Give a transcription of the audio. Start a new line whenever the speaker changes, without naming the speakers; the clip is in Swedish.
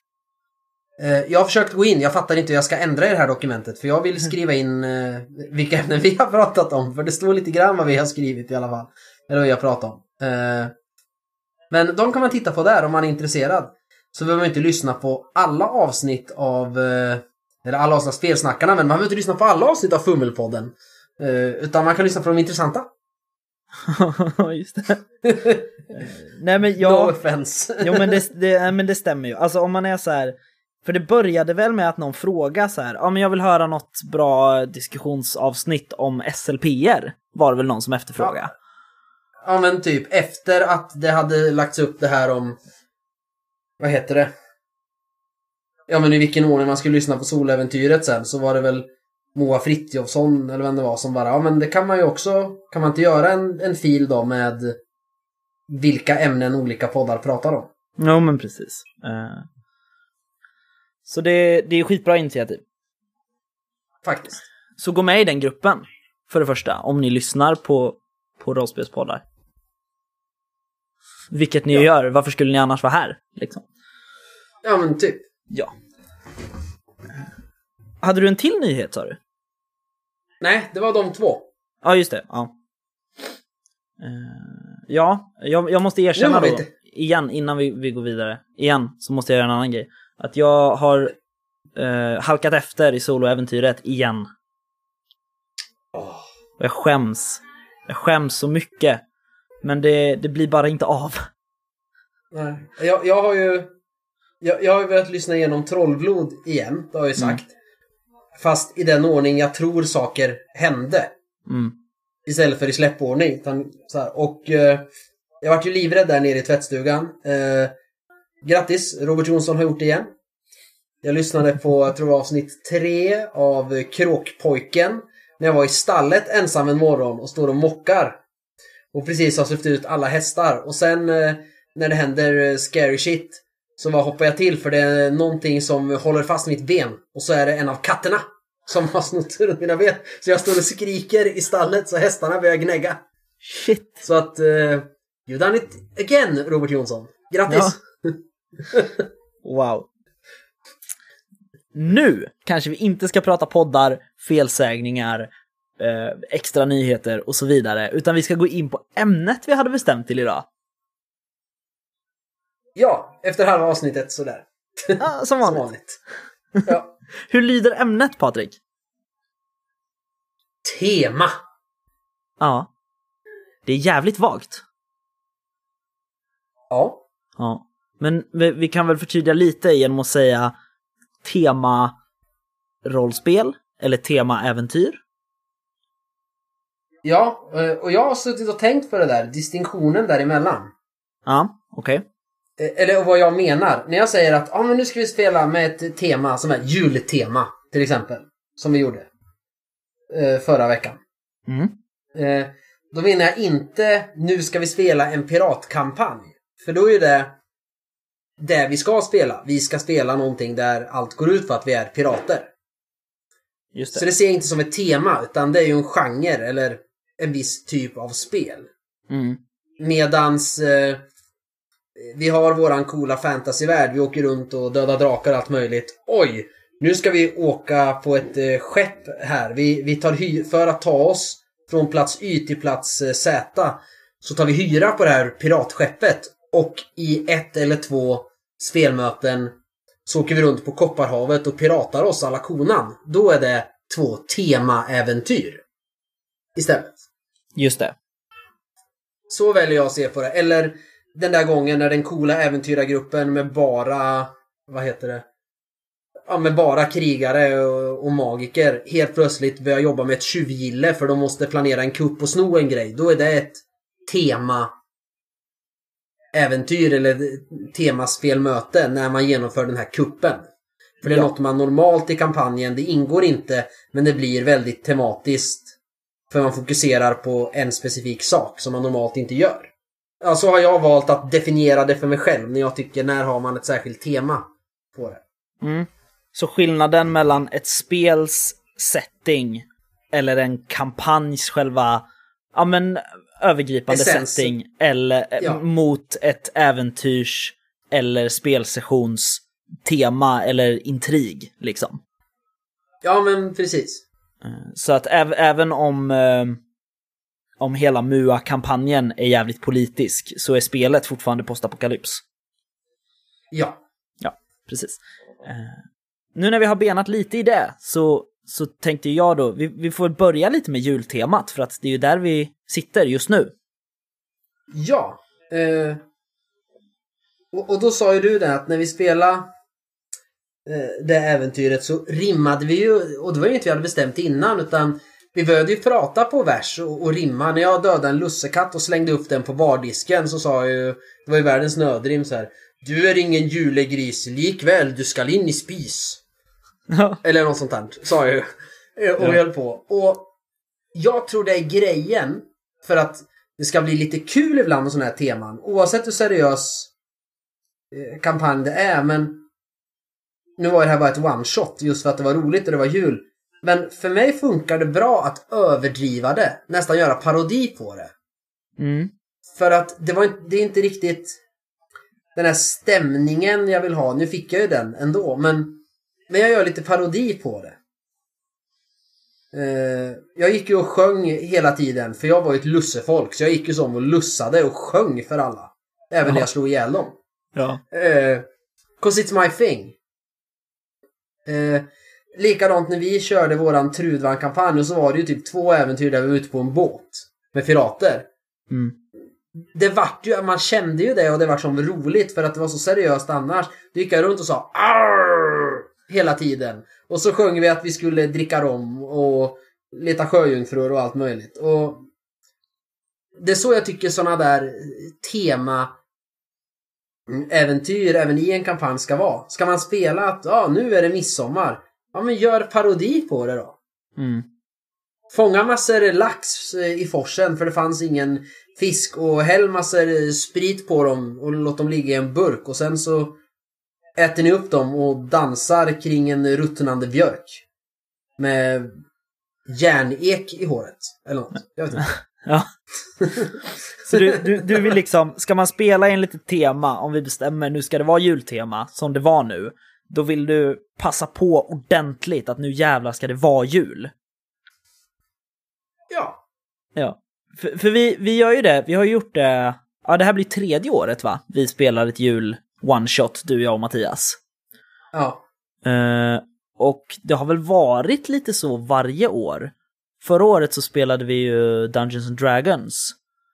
Eh, jag har försökt gå in, jag fattar inte hur jag ska ändra i det här dokumentet för jag vill skriva in eh, vilka ämnen vi har pratat om. För det står lite grann vad vi har skrivit i alla fall. Eller vad har pratat om. Eh, men de kan man titta på där om man är intresserad. Så behöver man inte lyssna på alla avsnitt av, eller alla avsnitt av Spelsnackarna, men man behöver inte lyssna på alla avsnitt av Fummelpodden. Utan man kan lyssna på de intressanta.
just det. Nej men
No
jag...
offense.
Jo men det, det, nej, men det stämmer ju. Alltså om man är så här. För det började väl med att någon frågade så här, ja men jag vill höra något bra diskussionsavsnitt om SLPR. Var det väl någon som efterfrågade.
Ja men typ efter att det hade lagts upp det här om Vad heter det? Ja men i vilken ordning man skulle lyssna på soläventyret sen så var det väl Moa Frithiofsson eller vem det var som bara ja men det kan man ju också Kan man inte göra en, en fil då med Vilka ämnen olika poddar pratar om?
Jo men precis. Eh, Så det, det är skitbra initiativ.
Faktiskt.
Så gå med i den gruppen. För det första, om ni lyssnar på, på rollspelspoddar. Vilket ni
Ja.
gör, varför skulle ni annars vara här? Liksom.
Ja men typ.
Ja. Hade du en till nyhet sa du?
Nej, det var de två.
Ja, just det. Ja, Eh, ja jag, jag måste erkänna då, igen, innan vi, vi går vidare, igen, så måste jag göra en annan grej. Att jag har eh, halkat efter i soloäventyret igen. Och jag skäms. Jag skäms så mycket. Men det, det blir bara inte av.
Nej. Jag, jag har ju jag, jag har ju börjat lyssna igenom Trollblod igen, det har jag ju
Mm.
sagt. Fast i den ordning jag tror saker hände.
Mm.
Istället för i släppordning. Utan, så här. Och eh, jag vart ju livrädd där nere i tvättstugan. Eh, grattis, Robert Jonsson har gjort det igen. Jag lyssnade på, jag tror det var avsnitt tre av Kråkpojken. När jag var i stallet ensam en morgon och står och mockar. Och precis har släppt ut alla hästar. Och sen eh, när det händer eh, scary shit så bara hoppar jag till för det är någonting som håller fast mitt ben. Och så är det en av katterna som har snott runt mina ben. Så jag står och skriker i stallet så hästarna börjar gnägga.
Shit.
Så att... Uh, you done it again, Robert Jonsson. Grattis!
Wow. Nu kanske vi inte ska prata poddar, felsägningar, eh, extra nyheter och så vidare, utan vi ska gå in på ämnet vi hade bestämt till idag.
Ja, efter halva avsnittet sådär.
Ja, som
Som
vanligt.
vanligt. Ja.
Hur lyder ämnet, Patrik?
Tema.
Ja. Det är jävligt vagt.
Ja.
Ja. Men vi, kan väl förtydliga lite genom att säga tema rollspel eller tema äventyr.
Ja, eh, och jag har suttit och tänkt på det där, distinktionen däremellan.
Ja, okej.
Eh, Eller vad jag menar. När jag säger att ah, men nu ska vi spela med ett tema som är jultema, till exempel. Som vi gjorde. eh, Förra veckan.
Mm.
Då menar jag inte nu ska vi spela en piratkampanj. För då är det det vi ska spela. Vi ska spela någonting där allt går ut på att vi är pirater.
Just det.
Så det ser jag inte som ett tema, utan det är ju en genre eller en viss typ av spel.
Mm.
Medans eh, vi har våran coola fantasyvärld. Vi åker runt och dödar drakar och allt möjligt. Oj! Nu ska vi åka på ett eh, skepp här. Vi, vi tar hy- för att ta oss från plats Y till plats eh, Z så tar vi hyra på det här piratskeppet och i ett eller två spelmöten så åker vi runt på Kopparhavet och piratar oss alla konan. Då är det två temaäventyr. Istället.
Just det.
Så väljer jag att se på det. Eller den där gången när den coola äventyrargruppen med bara, vad heter det? Ja, med bara krigare och, och magiker helt plötsligt börjar jobba med ett tjuvgille för de måste planera en kupp och sno en grej. Då är det ett tema äventyr eller temaspelmöte när man genomför den här kuppen. För det är
Ja.
något man normalt i kampanjen, det ingår inte, men det blir väldigt tematiskt. För man fokuserar på en specifik sak som man normalt inte gör. Ja, så har jag valt att definiera det för mig själv när jag tycker när har man ett särskilt tema på det.
Mm. Så skillnaden mellan ett spels setting eller en kampanjs själva, ja men övergripande
Essens.
setting eller eh,
Ja.
mot ett äventyrs eller spelsessions tema eller intrig liksom.
Ja, men precis.
Så att äv- även om, eh, om hela MUA-kampanjen är jävligt politisk så är spelet fortfarande postapokalyps.
Ja.
Ja, precis. Eh, nu när vi har benat lite i det så, så tänkte jag då, vi, vi får börja lite med jultemat för att det är ju där vi sitter just nu.
Ja. Eh, och, och då sa ju du det att när vi spelade eh, det äventyret så rimmade vi ju, och det var ju inte vi hade bestämt innan utan vi började ju prata på vers och, och rimma. När jag dödade en lussekatt och slängde upp den på bardisken så sa jag ju, det var ju världens nödrim så här. Du är ingen julegris, likväl du skall in i spis. Eller något sånt där, sa jag ju. Eh, Och
Ja.
höll på. Och jag tror det är grejen för att det ska bli lite kul ibland med sådana här teman. Oavsett hur seriös eh, kampanj det är. Men nu var det här bara ett one shot just för att det var roligt och det var jul. Men för mig funkar det bra att överdriva det. Nästan göra parodi på det.
Mm.
För att det var inte, det är inte riktigt den här stämningen jag vill ha. Nu fick jag ju den ändå, men, men jag gör lite parodi på det. Eh, jag gick ju och sjöng hela tiden, för jag var ju ett lussefolk. Så jag gick ju som och lussade och sjöng för alla. Även när
Ja.
jag slog ihjäl dem.
Ja.
Eh, Cause it's my thing. Eh, likadant när vi körde våran Trudvang-kampanj och så var det ju typ två äventyr där vi var ute på en båt. Med pirater.
Mm.
Det vart ju, man kände ju det och det var som roligt för att det var så seriöst annars. Då gick jag runt och sa Arr! Hela tiden. Och så sjöng vi att vi skulle dricka rom och leta sjöjungfrur och allt möjligt. Och det är så jag tycker sådana där tema mm, äventyr även i en kampanj ska vara. Ska man spela att ja, nu är det midsommar. Ja, men gör parodi på det då.
Mm.
Fånga massor lax eh, i forsen för det fanns ingen fisk och häll massor sprit på dem och låt dem ligga i en burk och sen så äter ni upp dem och dansar kring en ruttnande björk. Med järnek i håret. Eller något. Jag vet inte.
Ja. Så du, du, du vill liksom, ska man spela enligt ett tema, om vi bestämmer nu ska det vara jultema, som det var nu, då vill du passa på ordentligt att nu jävlar ska det vara jul.
Ja.
Ja. För, för vi, vi gör ju det, vi har ju gjort det, ja det här blir tredje året va? Vi spelar ett jul one-shot, du, jag och Mattias.
Ja.
Eh, och det har väl varit lite så varje år. Förra året så spelade vi ju Dungeons and Dragons.